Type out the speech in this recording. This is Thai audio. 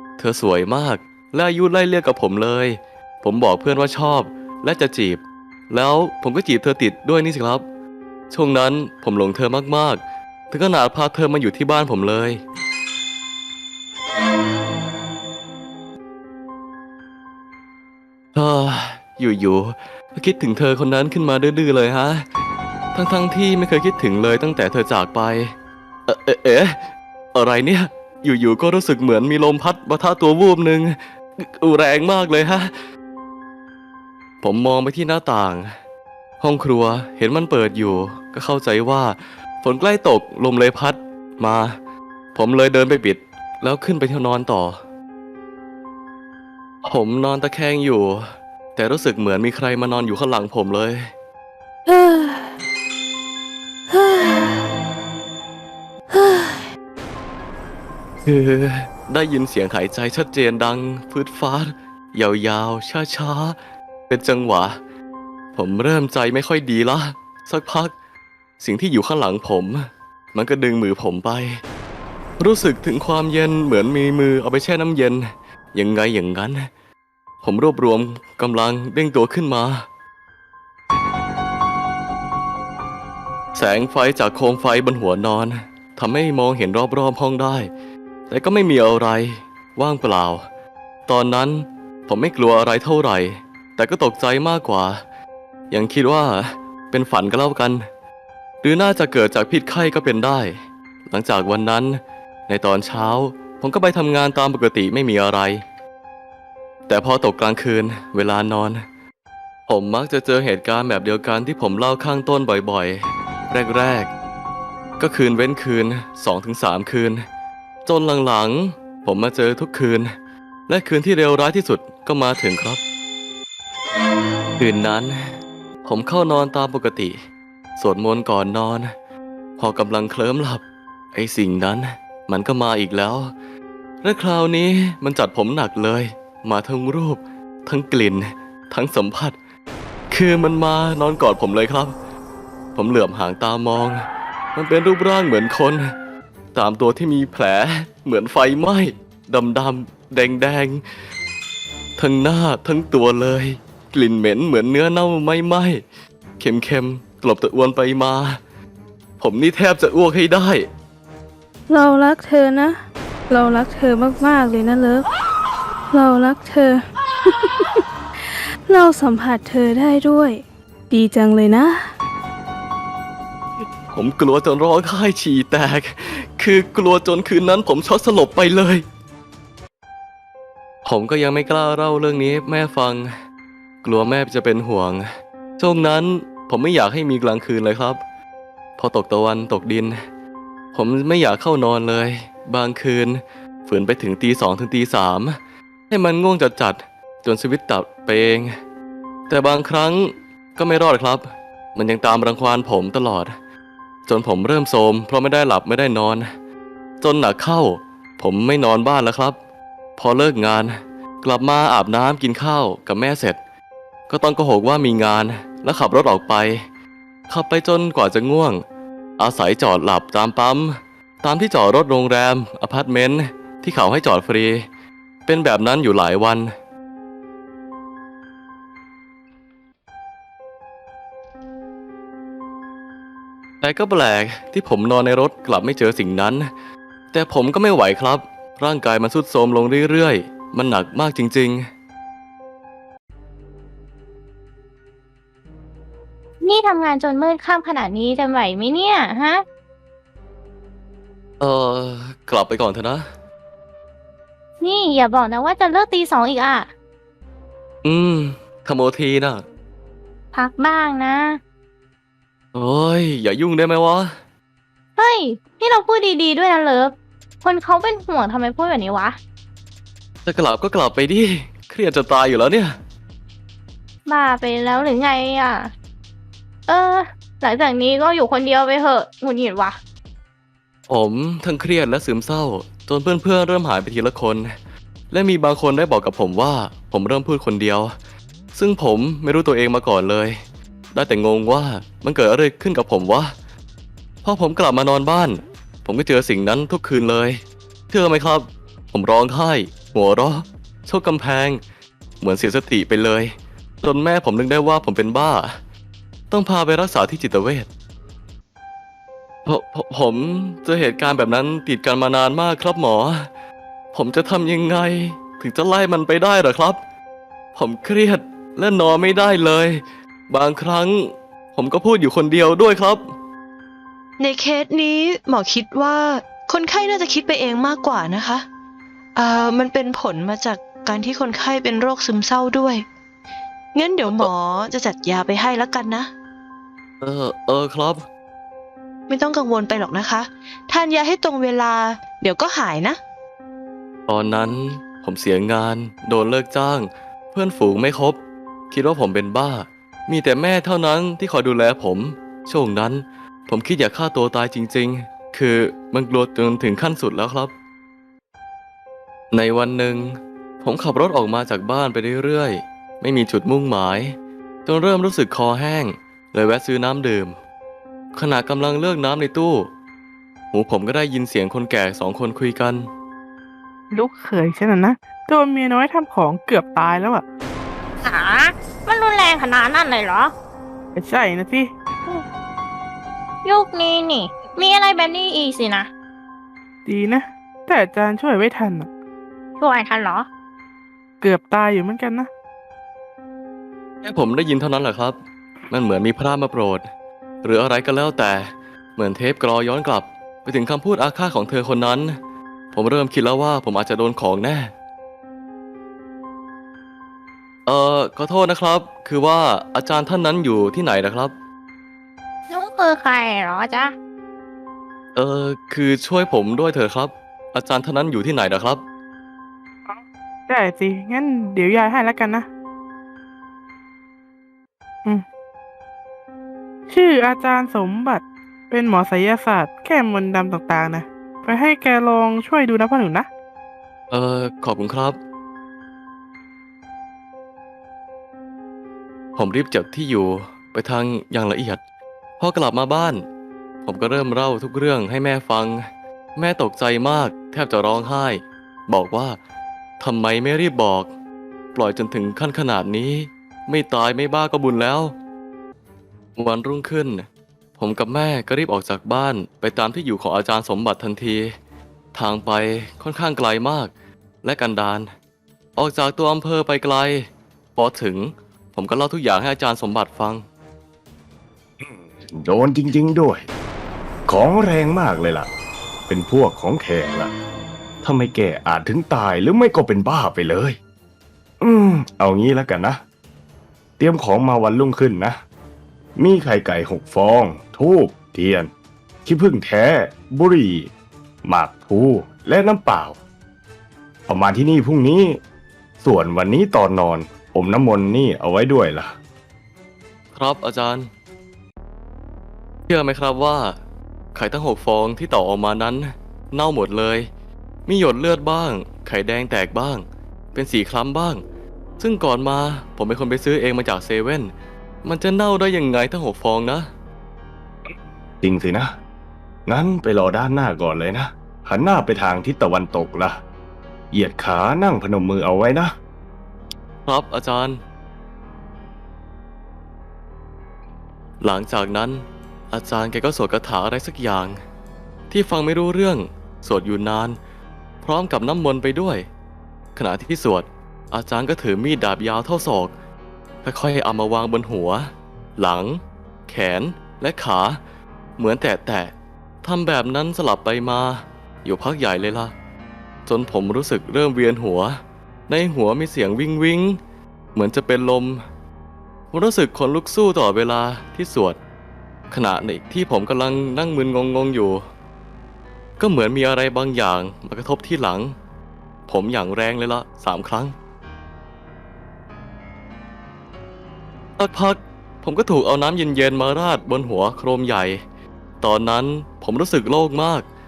เธอสวยมากและอายุไล่เลี่ยกับผมเลย ผมบอกเพื่อนว่าชอบและจะจีบ แล้วผมก็จีบเธอติดด้วยนี่สิครับ ช่วงนั้นผมหลงเธอมากๆถึงขนาดพาเธอมาอยู่ที่บ้านผมเลย อยู่ๆก็คิดถึงเธอคนนั้นขึ้นมาดื้อๆเลยฮะ ทั้งๆที่ไม่เคยคิดถึงเลยตั้งแต่เธอจากไป เอ๊ะเอ๊ะเอ๊ะอะไรเนี่ย อยู่ๆก็รู้สึกเหมือนมีลมพัดมาท่าตัววูบหนึ่งแรงมากเลยฮะ ผมมองไปที่หน้าต่าง ห้องครัวเห็นมันเปิดอยู่ ก็เข้าใจว่าฝนใกล้ตกลมเลยพัดมา ผมเลยเดินไปปิด แล้วขึ้นไปเที่ยวนอนต่อ ผมนอนตะแคงอยู่ แต่รู้สึกเหมือนมีใครมานอนอยู่ข้างหลังผมเลย คือได้ยินเสียงหายใจชัดเจนดังฟืดฟาดยาวๆ ช้าๆ เป็นจังหวะ ผมเริ่มใจไม่ค่อยดีละ สักพัก สิ่งที่อยู่ข้างหลังผม มันก็ดึงมือผมไป รู้สึกถึงความเย็นเหมือนมีมือเอาไปแช่น้ำเย็น ยังไงอย่างนั้น ผมรวบรวมกำลังเด้งตัวขึ้นมา แสงไฟจากโคมไฟบนหัวนอนทำให้มองเห็นรอบๆห้องได้ แต่ก็ไม่มีอะไร ว่างเปล่า ตอนนั้นผมไม่กลัวอะไรเท่าไหร่ แต่ก็ตกใจมากกว่า ยังคิดว่าเป็นฝันก็แล้วกัน หรือน่าจะเกิดจากพิษไข้ก็เป็นได้ หลังจากวันนั้นในตอนเช้า ผมก็ไปทำงานตามปกติไม่มีอะไร แต่พอตกกลางคืน เวลานอน ผมมักจะเจอเหตุการณ์แบบเดียวกันที่ผมเล่าข้างต้นบ่อยๆ แรกๆ ก็คืนเว้นคืน 2-3 คืน จนหลังๆ ผมมาเจอทุกคืน และคืนที่เลวร้ายที่สุดก็มาถึงครับ คืนนั้น ผมเข้านอนตามปกติ สวดมนต์ก่อนนอน พอกำลังเคลิ้มหลับ ไอ้สิ่งนั้นมันก็มาอีกแล้ว และคราวนี้มันจัดผมหนักเลย มาทั้งรูป ทั้งกลิ่น ทั้งสัมผัส คือมันมานอนกอดผมเลยครับ ผมเหลือบหางตามอง มันเป็นรูปร่างเหมือนคน ตามตัวที่มีแผลเหมือนไฟไหม้ดำดำแดงแดงทั้งหน้าทั้งตัวเลย กลิ่นเหม็นเหมือนเนื้อเน่าไหม้ไหม้เค็มเค็มกลบตะอวนไปมา ผมนี่แทบจะอ้วกให้ได้ เรารักเธอนะ เรารักเธอมากๆเลยนะเลิฟเรารักเธอ เราสัมผัสเธอได้ด้วย ดีจังเลยนะ ผมกลัวจนร้องไห้ฉี่แตก คือกลัวจนคืนนั้นผมช็อตสลบไปเลย ผมก็ยังไม่กล้าเล่าเรื่องนี้ให้แม่ฟัง กลัวแม่จะเป็นห่วง ช่วงนั้นผมไม่อยากให้มีกลางคืนเลยครับ พอตกตะวันตกดิน ผมไม่อยากเข้านอนเลย บางคืน ฝืนไปถึงตีสองถึงตีสามให้มันง่วงจัดๆจนสวิตช์ดับไปเอง แต่บางครั้งก็ไม่รอดครับ มันยังตามรังควานผมตลอด จนผมเริ่มโทรมเพราะไม่ได้หลับไม่ได้นอน จนหนักเข้า ผมไม่นอนบ้านแล้วครับ พอเลิกงาน กลับมาอาบน้ำกินข้าวกับแม่เสร็จ ก็ต้องโกหกว่ามีงานแล้วขับรถออกไป ขับไปจนกว่าจะง่วง อาศัยจอดหลับตามปั๊ม ตามที่จอดรถโรงแรมอพาร์ตเมนต์ที่เขาให้จอดฟรี เป็นแบบนั้นอยู่หลายวัน แต่ก็แปลกที่ผมนอนในรถกลับไม่เจอสิ่งนั้น แต่ผมก็ไม่ไหวครับ ร่างกายมันทรุดโทรมลงเรื่อยๆ มันหนักมากจริง ๆนี่ทำงานจนมืดค่ำขนาดนี้จะไหวไหมเนี่ยฮะ เออกลับไปก่อนเถอะนะ นี่อย่าบอกนะว่าจะเลิกตีสองอีกอะ อืมทำโอทีนะพักบ้างนะ โอ้ย อย่ายุ่งได้ไหมวะ เฮ้ย นี่เราพูดดีๆด้วยนะเลิฟ คนเขาเป็นห่วงทำไมพูดแบบนี้วะ จะกลับก็กลับไปดิ เครียดจะตายอยู่แล้วเนี่ย บ้าไปแล้วหรือไงอะ เออ หลังจากนี้ก็อยู่คนเดียวไปเถอะหงุดหงิดวะ ผมทั้งเครียดและซึมเศร้า จนเพื่อนๆเริ่มหายไปทีละคน และมีบางคนได้บอกกับผมว่า ผมเริ่มพูดคนเดียว ซึ่งผมไม่รู้ตัวเองมาก่อนเลย ได้แต่งงว่ามันเกิดอะไรขึ้นกับผมวะพอผมกลับมานอนบ้าน ผมก็เจอสิ่งนั้นทุกคืนเลยเชื่อไหมครับ ผมร้องไห้หัวเราะโชกกำแพง เหมือนเสียสติไปเลย จนแม่ผมนึกได้ว่าผมเป็นบ้า ต้องพาไปรักษาที่จิตเวช ผมผมผมเจอเหตุการณ์แบบนั้นติดกันมานานมากครับหมอ ผมจะทำยังไง ถึงจะไล่มันไปได้เหรอครับ ผมเครียดและนอนไม่ได้เลย บางครั้ง ผมก็พูดอยู่คนเดียวด้วยครับ ในเคสนี้หมอคิดว่าคนไข้น่าจะคิดไปเองมากกว่านะคะอ่ามันเป็นผลมาจากการที่คนไข้เป็นโรคซึมเศร้าด้วย งั้นเดี๋ยวหมอจะจัดยาไปให้แล้วกันนะ เออเออครับ ไม่ต้องกังวลไปหรอกนะคะ ทานยาให้ตรงเวลา เดี๋ยวก็หายนะ ตอนนั้นผมเสียงาน โดนเลิกจ้าง เพื่อนฝูงไม่ครบ คิดว่าผมเป็นบ้า มีแต่แม่เท่านั้นที่คอยดูแลผม ช่วงนั้น ผมคิดอยากฆ่าตัวตายจริง ๆ คือมันกลัวจนถึงขั้นสุดแล้วครับ ในวันหนึ่ง ผมขับรถออกมาจากบ้านไปเรื่อยๆ ไม่มีจุดมุ่งหมาย จนเริ่มรู้สึกคอแห้ง เลยแวะซื้อน้ำดื่ม ขณะกำลังเลือกน้ำในตู้ หูผมก็ได้ยินเสียงคนแก่สองคนคุยกัน ลูกเขยฉันน่ะนะโดนเมียน้อยทำของเกือบตายแล้วอะหามันรุนแรงขนาดนั้นเลยเหรอ ไม่ใช่นะสิยุคนี้นี่ มีอะไรแบบนี้อีกสินะ ดีนะ แต่อาจารย์ช่วยไว้ทันอะช่วยทันเหรอ เกือบตายอยู่เหมือนกันนะ แค่ผมได้ยินเท่านั้นแหละครับ มันเหมือนมีพระมาโปรด หรืออะไรก็แล้วแต่เหมือนเทปกรอย้อนกลับ ไปถึงคำพูดอาฆาตของเธอคนนั้น ผมเริ่มคิดแล้วว่าผมอาจจะโดนของแน่ เอ่อขอโทษนะครับ คือว่าอาจารย์ท่านนั้นอยู่ที่ไหนนะครับนุ้คือใครเหรอจ๊ะ เอ่อคือช่วยผมด้วยเถอะครับ อาจารย์ท่านนั้นอยู่ที่ไหนนะครับ ได้สิ งั้นเดี๋ยวยายให้แล้วกันนะ ชื่ออาจารย์สมบัติ เป็นหมอไสยศาสตร์แก้มนต์ดำต่างๆนะ ไปให้แกลองช่วยดูนะพ่อหนุ่มนะ เอ่อขอบคุณครับ ผมรีบจับที่อยู่ไปทางอย่างละเอียด พอกลับมาบ้าน ผมก็เริ่มเล่าทุกเรื่องให้แม่ฟัง แม่ตกใจมาก แทบจะร้องไห้ บอกว่าทำไมไม่รีบบอก ปล่อยจนถึงขั้นขนาดนี้ ไม่ตายไม่บ้าก็บุญแล้ว วันรุ่งขึ้น ผมกับแม่ก็รีบออกจากบ้านไปตามที่อยู่ของอาจารย์สมบัติทันที ทางไปค่อนข้างไกลมาก และกันดานออกจากตัวอำเภอไปไกล พอถึง ผมก็เล่าทุกอย่างให้อาจารย์สมบัติฟัง โดนจริง ๆด้วย ของแรงมากเลยล่ะ เป็นพวกของแขกล่ะถ้าไม่แก่อาจถึงตายหรือไม่ก็เป็นบ้าไปเลย อืม เอางี้แล้วกันนะ เตรียมของมาวันรุ่งขึ้นนะ มีไข่ไก่หกฟอง ทูบเทียน ขี้ผึ้งแท้ บุหรี่หมากพลูและน้ำเปล่าเอามาที่นี่พรุ่งนี้ ส่วนวันนี้ตอนนอนอมน้ำมนต์นี่เอาไว้ด้วยล่ะ ครับอาจารย์ เชื่อไหมครับว่า ไข่ทั้งหกฟองที่ต่อออกมานั้น เน่าหมดเลย มีหยดเลือดบ้าง ไข่แดงแตกบ้าง เป็นสีคล้ำบ้าง ซึ่งก่อนมาผมเป็นคนไปซื้อเองมาจากเซเว่น มันจะเน่าได้ยังไงทั้งหกฟองนะ จริงสินะ งั้นไปรอด้านหน้าก่อนเลยนะ หันหน้าไปทางทิศตะวันตกล่ะ เหยียดขานั่งพนมมือเอาไว้นะ ครับอาจารย์ หลังจากนั้น อาจารย์แกก็สวดคาถาอะไรสักอย่าง ที่ฟังไม่รู้เรื่อง สวดอยู่นาน พร้อมกับน้ำมนต์ไปด้วย ขณะที่สวด อาจารย์ก็ถือมีดดาบยาวเท่าศอก ค่อยๆเอามาวางบนหัว หลัง แขนและขา เหมือนแต่แต่ทำแบบนั้นสลับไปมา อยู่พักใหญ่เลยล่ะ จนผมรู้สึกเริ่มเวียนหัว ในหัวมีเสียงวิงวิงเหมือนจะเป็นลมผมรู้สึกขนลุกสู้ตลอเวลาที่สวด ขณะในที่ผมกำลังนั่งมึนงงงๆอยู่ ก็เหมือนมีอะไรบางอย่างมากระทบที่หลัง ผมอย่างแรงเลยละสามครั้ง สักพักผมก็ถูกเอาน้ำเย็นๆมาราดบนหัวโครมใหญ่ ตอนนั้นผมรู้สึกโล่งมาก